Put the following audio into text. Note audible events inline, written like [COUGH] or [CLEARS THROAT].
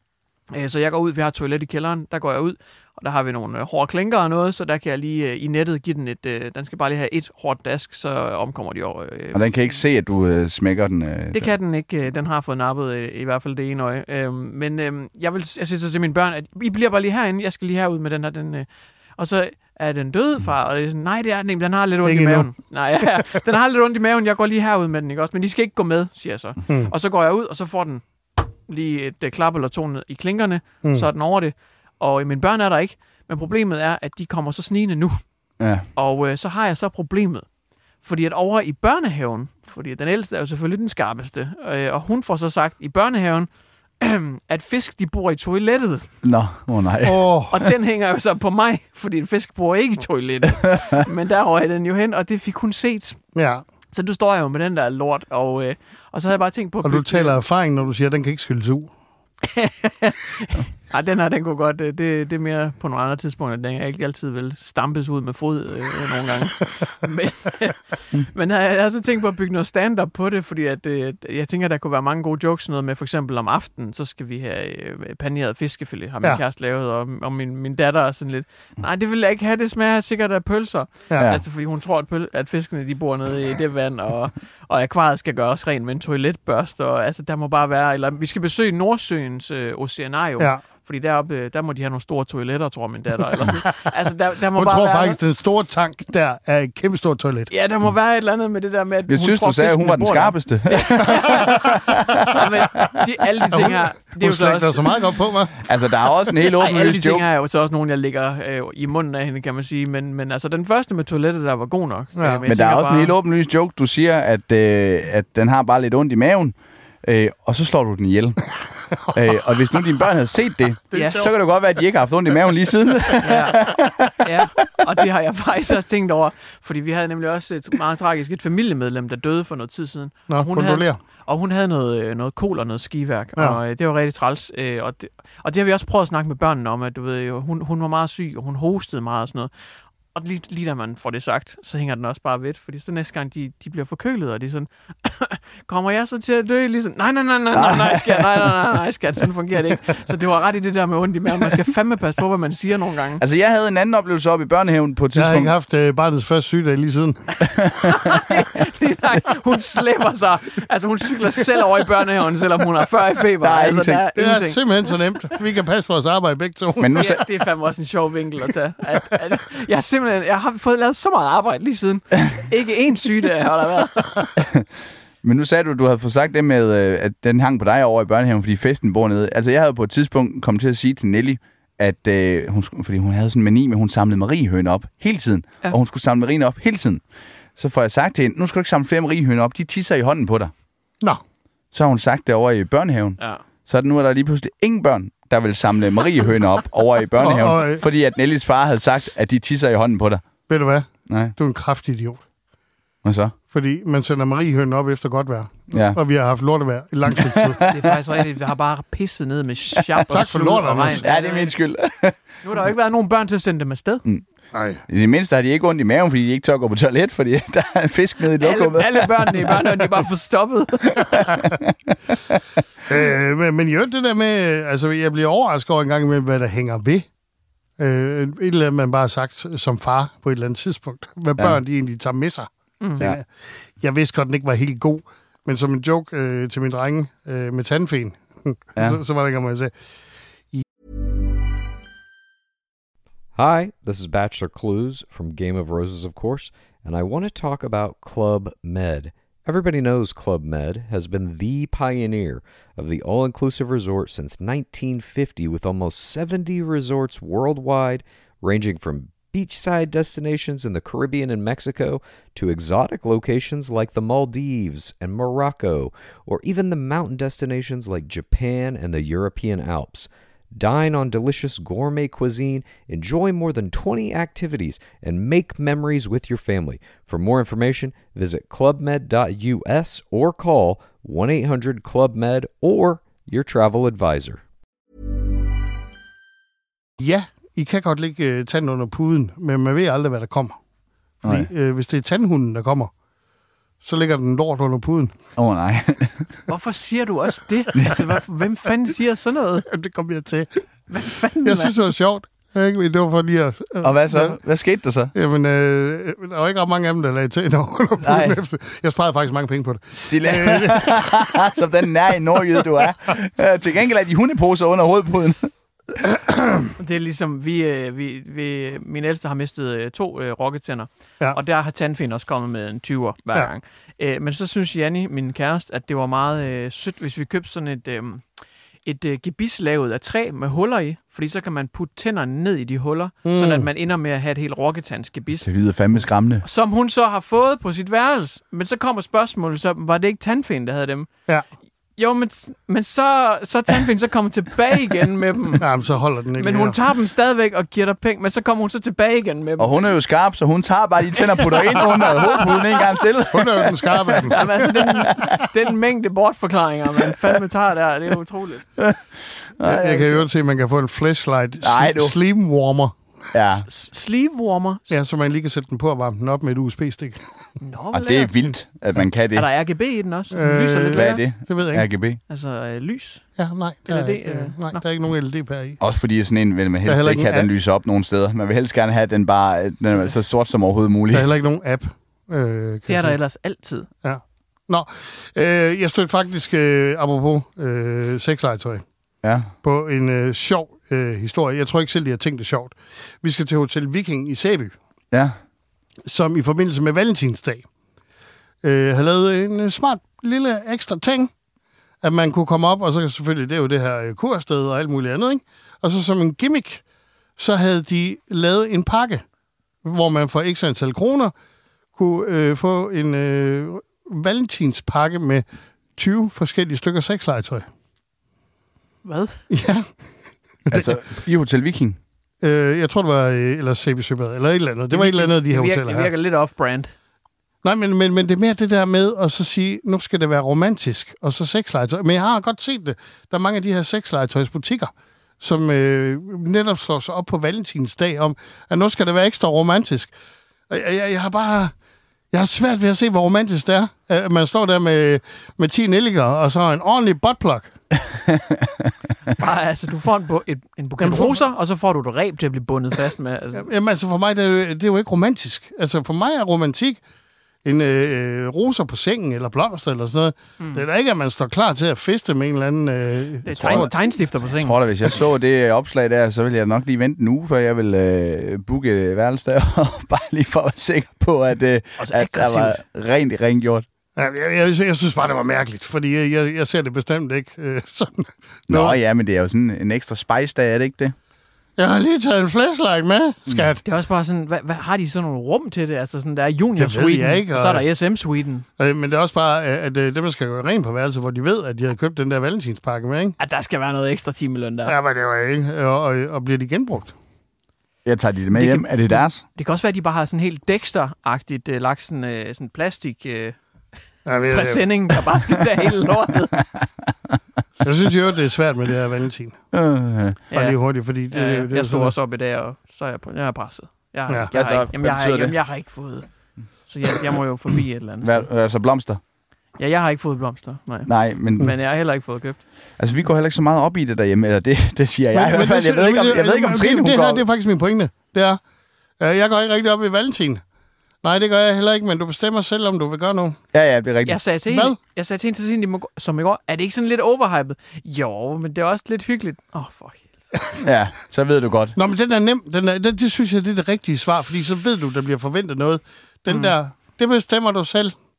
Øh, så jeg går ud, vi har et toilet i kælderen, der går jeg ud, og der har vi nogle øh, hårde klinker og noget, så der kan jeg lige øh, i nettet give den et, øh, den skal bare lige have et hårdt dask, så omkommer de over. Øh, Og den kan ikke se, at du øh, smækker den. Øh, det kan den ikke. Øh, Den har fået nappet øh, i hvert fald det ene øje. Øhm, Men øhm, jeg, vil, jeg siger så til mine børn, at I bliver bare lige herinde. Jeg skal lige herud med den her. Den, øh. og så er den død, far? Og det er sådan, nej, det er den ikke. Den har lidt ondt Ikke i endnu. maven. Nej, ja, ja. den har lidt ondt i maven. Jeg går lige herud med den, ikke også? Men de skal ikke gå med, siger jeg så. Mm. Og så går jeg ud, og så får den lige et øh, klap eller to ned i klinkerne. Mm. Så er den over det. Og øh, mine børn er der ikke. Men problemet er, at de kommer så snigende nu. Ja. Og øh, så har jeg så problemet. Fordi at over i børnehaven, fordi den ældste er jo selvfølgelig den skarpeste, øh, og hun får så sagt i børnehaven, [CLEARS THROAT] at fisk de bor i toilettet. Nå, åh oh, nej. Åh, Og den hænger jo så på mig, fordi en fisk bor ikke i [LAUGHS] toilettet. Men der røg den jo hen, og det fik hun set. ja. Så du står jeg jo med den der lort, og, øh, og så havde jeg bare tænkt på... at Og du bygge- taler af erfaring, når du siger, at den kan ikke skyldes ud. Ej, den her, den kunne godt... øh, Det, det er mere på nogle andre tidspunkter, den jeg ikke altid vil stampes ud med fod øh, nogle gange. men men [LAUGHS] jeg, jeg har så tænkt på at bygge noget stand-up på det, fordi at, øh, jeg tænker, der kunne være mange gode jokes, noget med for eksempel om aftenen, så skal vi have øh, paneret fiskefilet, har min ja. Ja. kæreste lavet, og, og min, min datter er sådan lidt, nej, det vil jeg ikke have, det smager sikkert af pølser. Ja. Ja. Altså, fordi hun tror, at, pøl- at fiskene de bor [LAUGHS] nede i det vand, og, og akvariet skal gøres rent med en toiletbørste, og altså, der må bare være... Eller, vi skal besøge Nordsøens øh, oceanarium, Ja. fordi deroppe, øh, der må de have nogle store toiletter, tror min datter. Eller [LAUGHS] sådan. altså, der, der må Hun bare tror være, faktisk, den store tank der er et kæmpe stort toilet. Ja, der må være et eller andet med det der med, at Jeg hun synes, tror, du sagde, at hun fiskene var den bor der. skarpeste. Ja, men de, alle de ting her, det er jo Hun så slægter også... så meget godt på mig. [LAUGHS] altså, der er også en helt [LAUGHS] Ej, alle de åbenlyst ting joke. her er jo så også nogen, jeg ligger øh, i munden af hende, kan man sige. Men, men altså, den første med toilettet, der var god nok. Ja. Øh, jeg Men der er tænker også en bare- helt åbenlyst joke. Du siger, at, øh, at den har bare lidt ondt i maven, øh, og så slår du den [LAUGHS] ihjel. øh, og hvis nu dine børn havde set det, Ja. ja. så kan det godt være, at de ikke har haft ondt i maven lige siden. [LAUGHS] ja, og det har jeg faktisk også tænkt over, fordi vi havde nemlig også et meget tragisk et familiemedlem, der døde for noget tid siden. Nå, og havde, kondolerer. og hun havde noget, øh, noget kol og noget skiværk, ja. Ja. og øh, det var rigtig træls. øh, Og det, og det har vi også prøvet at snakke med børnene om, at du ved, jo, hun, hun var meget syg, og hun hostede meget og sådan noget. Og lige, lige da man får det sagt, så hænger den også bare ved, fordi så næste gang, de, de bliver forkølet, og de er sådan, [COUGHS] kommer jeg så til at dø? Ligesom, nej, nej, nej, nej, nej, nej, skat, nej, nej, nej, nej, skat, sådan fungerer det ikke. Så det var ret i det der med ondt i maven. Man skal fandme passe på, hvad man siger nogle gange. altså, jeg havde en anden oplevelse op i børnehaven på et Jeg har tidspunkt. ikke haft øh, barnets første sygedag [LAUGHS] lige siden. Altså- Lige [LAUGHS] nej, hun slæber sig. Altså, hun cykler selv over i børnehaven, selvom hun har 40 i feber. Der er altså, ingenting. Der er Det er ingenting. simpelthen så nemt. Vi kan passe vores arbejde begge to. [LAUGHS] Men nu, Ja, sa- det er fandme også en sjov vinkel at tage. At, at jeg, har simpelthen, jeg har fået lavet så meget arbejde lige siden. Ikke én sygdag har der været. Men nu sagde du, at du havde fået sagt det med, øh, at den hang på dig over i børnehaven, fordi festen bor nede. Altså, jeg havde på et tidspunkt kommet til at sige til Nelly, at øh, hun, skulle- fordi hun havde sådan en mani, men hun samlede mariehøne op hele tiden. Ja. Og hun skulle samle marien op hele tiden. Så får jeg sagt til hende, nu skal du ikke samle flere mariehøne op, de tisser i hånden på dig. Nå, Så har hun sagt det over i børnehaven. Ja. Så er det nu er der lige pludselig ingen børn, der vil samle mariehøne op over i børnehaven, Og- og, øh, fordi at Nellys far havde sagt, at de tisser i hånden på dig. ved du hvad? Nej, Du er en kraftig idiot. hvad så? Fordi man sender Mariehøn op efter godt vejr. Ja. Og vi har haft lortevejr i [LAUGHS] lang tid. Det er faktisk rigtigt. Jeg har bare pisset ned med sjap og Tak for slud lortet, og regn. Anders. Ja, det er min skyld. [LAUGHS] Nu har der jo ikke været nogen børn til at sende dem afsted. Nej. I det mindste har de ikke ondt i maven, fordi de ikke tør at gå på toilet, fordi [LAUGHS] der er en fisk nede i lokummet. Alle, alle børnene i børnehaven, de er bare forstoppet. Øh, men, men jo, det der med... øh, Altså, jeg bliver overrasket over en gang imellem, hvad der hænger ved. Øh, et eller andet, man bare har sagt øh, som far på et eller andet tidspunkt. Hvad Ja. ja. børn de egentlig tager med sig. Mm. Ja. Ja. Jeg vidste godt, den ikke var helt god, men som en joke øh, til min drenge øh, med tandfen, [LAUGHS] Ja. ja. så, så var der ikke, om jeg sagde, Hi, this is Bachelor Clues from Game of Roses, of course, and I want to talk about Club Med. Everybody knows Club Med has been the pioneer of the all inclusive resort since 1950, with almost 70 resorts worldwide, ranging from beachside destinations in the Caribbean and Mexico to exotic locations like the Maldives and Morocco, or even the mountain destinations like Japan and the European Alps. Dine on delicious gourmet cuisine, enjoy more than 20 activities, and make memories with your family. For more information, visit clubmed.us or call 1 800 clubmed or your travel advisor. ja, I kan godt lægge øh, tanden under puden, men man ved aldrig, hvad der kommer. Nej. Fordi, øh, hvis det er tandhunden, der kommer, så ligger den lort under puden. [LAUGHS] Åh, oh, nej. Hvorfor siger du også det? Altså, hvor, hvem fanden siger sådan noget? Jamen, det kom jeg til. Hvad fanden, Jeg synes, det var sjovt. Ikke? Men Det var for lige at... Og hvad så? Hvad skete der så? Jamen, øh, der var ikke ret mange af dem, der lagde til [LAUGHS] under Nej. puden efter. Jeg sparede faktisk mange penge på det. De la- [LAUGHS] Som den nær i nordjyde, du er. Øh, Til gengæld er de hundeposer under hovedpuden. mand? Det er ligesom, vi, øh, vi, vi, min ældste har mistet øh, to øh, rokketænder, Ja. og der har tandfen også kommet med en 20'er hver Ja. gang. Øh, men så synes Janni, min kæreste, at det var meget øh, sødt, hvis vi købte sådan et, øh, et øh, gebis lavet af træ med huller i, fordi så kan man putte tænderne ned i de huller, mm. sådan at man ender med at have et helt rokketands gebis. [LAUGHS] Det lyder fandme skræmmende. som hun så har fået på sit værelse. Men så kommer spørgsmålet, så var det ikke tandfen, der havde dem? Ja, Jo, men, men så, så er tandfen så kommer tilbage igen [LAUGHS] med dem. Jamen, så holder den ikke Men mere. hun tager dem stadigvæk og giver dig penge, men så kommer hun så tilbage igen med dem. Og hun er jo skarp, så hun tager bare de tænder og putter ind under hovedpuden en gang til. Hun er jo den skarpe [LAUGHS] af dem. Jamen, altså, den, den mængde bortforklaringer, man fandme tager der, det er utroligt. Jeg, jeg kan jo se, at man kan få en flashlight Nej, du. sl- sleep warmer. Ja. S- Sleevewarmer? Ja, så man lige kan sætte den på og varme den op med et USB-stik. Nå, Og hvor det er lækkert. vildt, at man kan det. Er der RGB i den også? Den Øh, lyser lidt Hvad er lækkert. det? Det ved jeg ikke. RGB. Altså, øh, lys. Ja, nej. Der, er, LED, ikke, øh, øh, nej, nå. der er ikke nogen LED-pære i. Også fordi sådan en vil man helst heller ikke ikke have, den en lyser op nogen steder. Man vil helst gerne have, at den bare øh, den er så sort som overhovedet Der muligt. er heller ikke nogen app. Øh, kan Det er jeg der sige. ellers altid. Ja. Nå, øh, jeg stødte faktisk, øh, apropos øh, sexlegetøj, Ja. på en øh, sjov øh, historie. Jeg tror ikke selv, de har tænkt det sjovt. Vi skal til Hotel Viking i Sæby, Ja. som i forbindelse med Valentinsdag øh, har lavet en øh, smart lille ekstra ting, at man kunne komme op, og så selvfølgelig, det er jo det her øh, kursted og alt muligt andet, ikke? Og så som en gimmick, så havde de lavet en pakke, hvor man for ekstra antal kroner kunne øh, få en øh, valentinspakke med 20 forskellige stykker sexlegetøj. Hvad? Ja. Altså, i Hotel Viking. Øh, jeg tror, det var øh, eller CB Søbad, eller et eller andet. Det var et eller andet af de her det virker, hoteller Det her. virker lidt off-brand. Nej, men, men, men det er mere det der med at så sige, nu skal det være romantisk, og så sexlegetøj. Men jeg har godt set det. Der er mange af de her sexlegetøjsbutikker, som øh, netop slår sig op på valentinsdag om, at nu skal det være ekstra romantisk. Og jeg, jeg, jeg har bare... Jeg har svært ved at se, hvor romantisk det er. at Man står der med, med 10 nelliker, og så en ordentlig buttplug. Bare, altså, du får en, bu- et, en buket Jamen, for- roser, og så får du et reb til at blive bundet fast med. Altså. Jamen altså for mig, det er, jo- det er jo ikke romantisk. Altså for mig er romantik en øh, roser på sengen, eller blomster, eller sådan noget. Mm. Det er da ikke, at man står klar til at feste med en eller anden... Øh, Det er tegn, tegnstifter på Jeg sengen. tror da, hvis jeg så det øh, opslag der, så ville jeg nok lige vente en uge, før jeg ville øh, booke et værelse der, [LAUGHS] bare lige for at være sikker på, at, øh, Og så at der var rent rengjort. Ja, jeg, jeg, jeg synes bare, det var mærkeligt, fordi jeg- jeg, jeg ser det bestemt ikke øh, [LAUGHS] sådan. Nå, Nå ja, men det er jo sådan en ekstra spice dag, er det ikke det? Jeg har lige taget en flashlight med, Mm. skat. Det er også bare sådan, hvad, hvad har de sådan nogle rum til det? Altså sådan, der er Det ved junior-suiten, jeg ikke, og og- så er der SM-suiten. Mm. Men det er også bare, øh, at øh, dem, der skal gå rent på værelset, hvor de ved, at de har købt den der valentinspakke med, ikke? At der skal være noget ekstra timeløn der. Ja, men det var ikke. Og, og, og bliver de genbrugt? Jeg tager de det med Det det kan- hjem. Er det deres? Det kan også være, at de bare har sådan helt Dexter-agtigt uh, lagt sådan, uh, sådan plastik uh, Ja, men jeg, jeg, præsending, der bare skal tage hele [LAUGHS] lortet. jeg synes jo, det er svært med det her valentin. Øh, Bare lige hurtigt, fordi det, ja, det, ja, det er jeg stod sådan- også op i dag, og så er jeg, på, jeg er presset. Jeg, Ja. jeg, Ja, jeg, så har ikke, jamen, hvad jeg, har, betyder det? ikke- jamen, jeg har ikke fået... Så jeg, jeg må jo forbi et eller andet. hvad, altså blomster? Ja, jeg har ikke fået blomster, nej. Nej, men, men Men jeg har heller ikke fået købt. altså, vi går heller ikke så meget op i det derhjemme, eller det, det siger jeg i hvert fald. Jeg det- ved ikke, om, men- jeg ved ikke, om men- Trine, hun Det her, går... det er faktisk min pointe. Det er, øh, jeg går ikke rigtig op i valentin. Nej, det gør jeg heller ikke, men du bestemmer selv, om du vil gøre noget. Ja, ja, det er rigtigt. Jeg sagde til Hvad? hende, jeg sagde til hende, til siden, i må- som i går, er det ikke sådan lidt overhypet? Jo, men det er også lidt hyggeligt. Åh, oh, for helvede. Ja, så ved du godt. Nå, men den er nem. Den er, den, det synes jeg, det er det rigtige svar, fordi så ved du, der bliver forventet noget. Den mm. der, det bestemmer du selv.